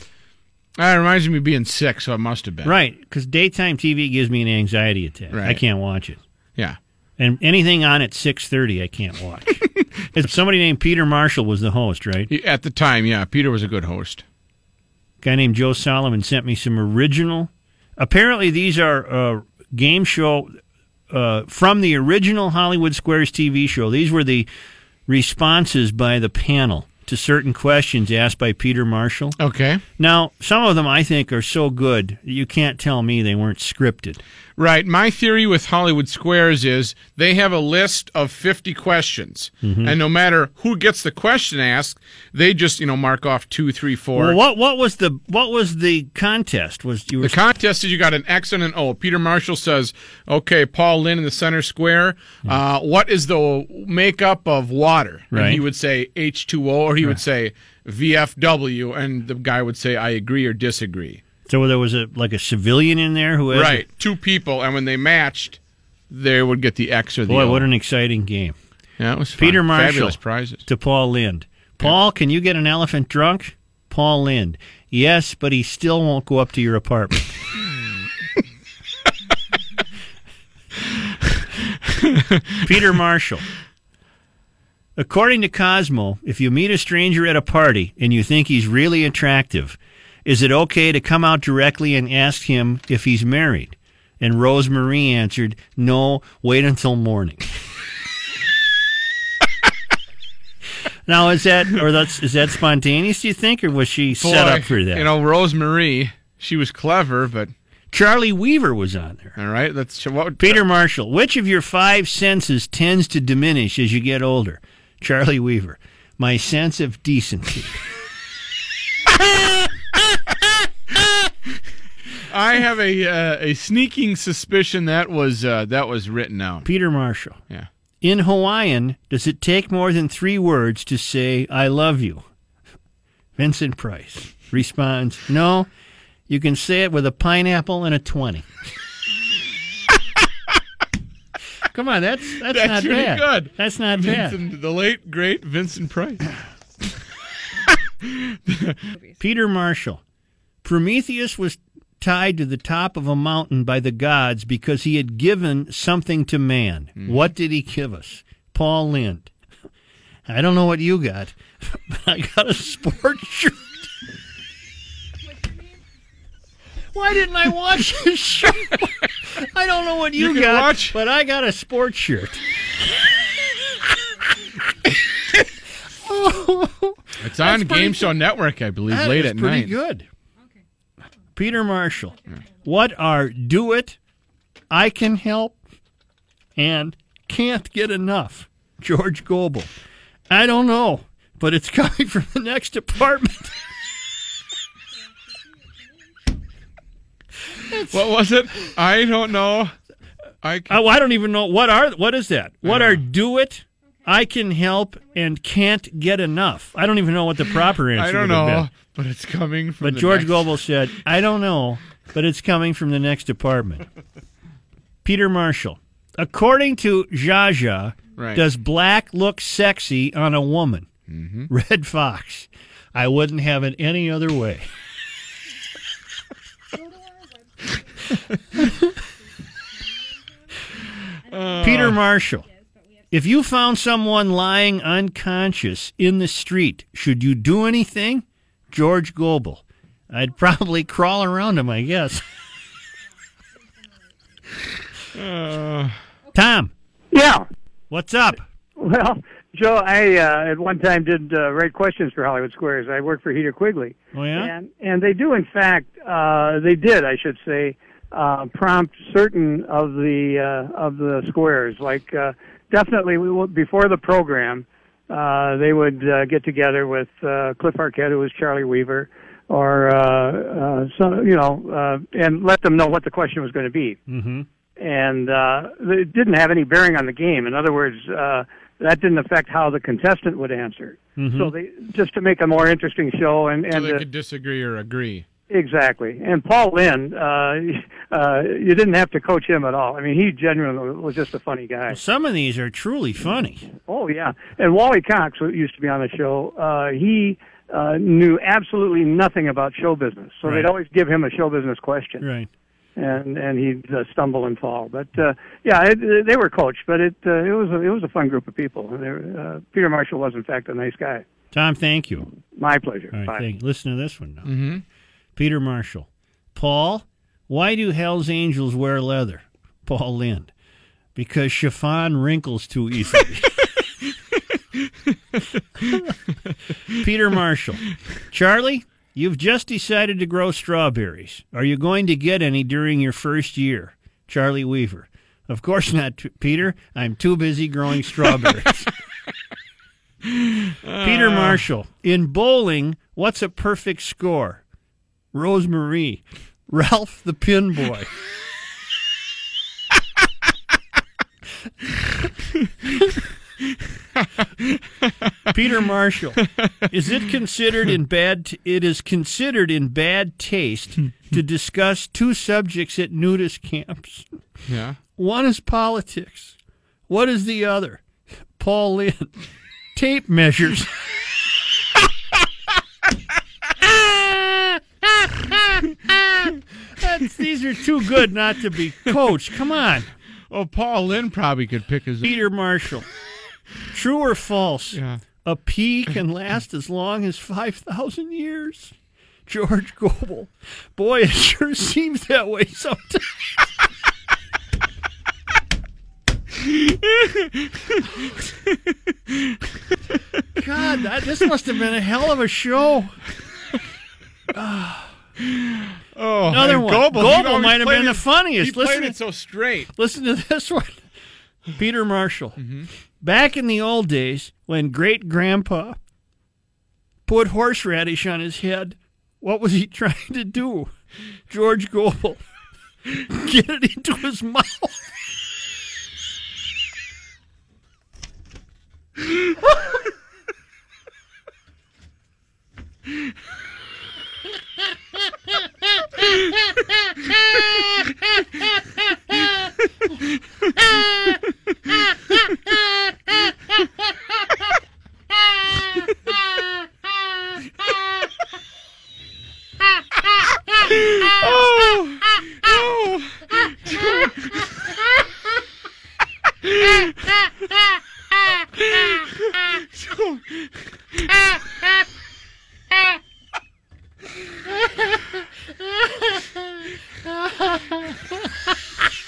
Ah, it reminds me of being sick, so it must have been. Right, because daytime TV gives me an anxiety attack. I Right. can't watch it, Yeah. and anything on at six thirty, I can't watch. It's somebody named Peter Marshall was the host, right? He- At the time, yeah, Peter was a good host. guy named Joe Solomon sent me some original. Apparently, these are uh, game show uh, from the original Hollywood Squares TV show. These were the responses by the panel to certain questions asked by Peter Marshall. Okay. Now, some of them I think are so good that you can't tell me they weren't scripted. Right. My theory with Hollywood Squares is they have a list of 50 questions. Mm-hmm. And no matter who gets the question asked, they just, you know, mark off two, three, four. Well, what what was the what was the contest? Was you were The contest is you got an X and an O. Peter Marshall says, okay, Paul Lynn in the center square, uh, what is the makeup of water? Right. And he would say H2O, or he would say VFW, and the guy would say, I agree or disagree. so there was a like a civilian in there who had Right. Two people, and when they matched, they would get the X or the Boy, O. what an exciting game! yeah, it was fun. Peter Marshall Fabulous prizes. to Paul Lind. Paul, can you get an elephant drunk? Paul Lind. Yes, but he still won't go up to your apartment. Peter Marshall. According to Cosmo, if you meet a stranger at a party and you think he's really attractive, is it okay to come out directly and ask him if he's married? And Rose Marie answered, No, wait until morning. Now is that or that's is that spontaneous? Do you think, or was she set Boy, up for that? You know, Rosemarie, she was clever, but Charlie Weaver was on there. All right, let's what would Peter Marshall, which of your five senses tends to diminish as you get older? Charlie Weaver, my sense of decency. I have a uh, a sneaking suspicion that was uh, that was written out. Peter Marshall, Yeah. in Hawaiian, does it take more than three words to say, I love you? Vincent Price responds, No, you can say it with a pineapple and a 20. Come on, that's that's, That's not pretty bad. good. That's not bad. Vincent, the late great Vincent Price. Peter Marshall. Prometheus was tied to the top of a mountain by the gods because he had given something to man. Hmm. What did he give us? Paul Lind. I don't know what you got, but I got a sports shirt. Why didn't I watch this show? I don't know what you, You can got, watch- but I got a sports shirt. Oh, It's on Game Show Network, I believe, That late is at pretty night. good. Peter Marshall. What are do it, I can help, and can't get enough? George Goebel. I don't know, but it's coming from the next department. What was it? I don't know. I can, oh, I don't even know what are what is that? What are do it, I can help, and can't get enough? I don't even know what the proper answer. I don't would have been. know, but it's coming from. But the George next- Goebel said, I don't know, but it's coming from the next department. Peter Marshall. According to Zsa Zsa, Right. does black look sexy on a woman? Mm-hmm. Red Fox. I wouldn't have it any other way. Oh. Peter Marshall. If you found someone lying unconscious in the street, should you do anything? George Goebel. I'd probably crawl around him, I guess. Uh. Tom, Yeah. what's up? Well, Joe, I uh, at one time did uh, write questions for Hollywood Squares. I worked for Heater Quigley. Oh, yeah? And, and they do, in fact, uh, they did, I should say, uh, prompt certain of the uh, of the squares. Like uh, definitely we will, before the program, uh, they would uh, get together with uh, Cliff Arquette, who was Charlie Weaver, or uh, uh, some, you know, uh, and let them know what the question was going to be Mm-hmm. and uh, it didn't have any bearing on the game. In other words, uh, that didn't affect how the contestant would answer. Mm-hmm. So they just to make a more interesting show and So and they uh, could disagree or agree. exactly. And Paul Lynn, uh, uh, you didn't have to coach him at all. I mean, he genuinely was just a funny guy. Some of these are truly funny. Oh yeah, and Wally Cox, who used to be on the show, uh, he uh, knew absolutely nothing about show business. So Right. they'd always give him a show business question. Right. and and he'd uh, stumble and fall. But uh, yeah, it, it- they were coached, but it uh, it was a, it was a fun group of people. And they were, uh, Peter Marshall was in fact a nice guy. Tom, thank you. My pleasure. All right, Bye. thank you. Listen to this one now. Peter Marshall. Paul, why do Hell's Angels wear leather? Paul Lind. Because chiffon wrinkles too easily. Peter Marshall. Charlie, you've just decided to grow strawberries. Are you going to get any during your first year? Charlie Weaver. Of course not, T- Peter. I'm too busy growing strawberries. Uh. Peter Marshall. In bowling, what's a perfect score? Rosemarie. Ralph the Pin Boy. Peter Marshall. Is it considered in bad t- it is considered in bad taste to discuss two subjects at nudist camps? Yeah. One is politics. What is the other? Paul Lynn. Tape measures. That's, these are too good not to be coached. Come on. Oh, Paul Lynn probably could pick his. Peter Marshall. True or false? Yeah. A pea can last as long as 5,000 years. George Goebel. Boy, it sure seems that way sometimes. God, that, this must have been a hell of a show. Oh, Another and one. Goebel, he Goebel always might have played been it- the funniest. He played Listen to- it so straight. Listen to this one. Peter Marshall. Mm-hmm. Back in the old days, when great grandpa put horseradish on his head, what was he trying to do? George Goebel. Get it into his mouth.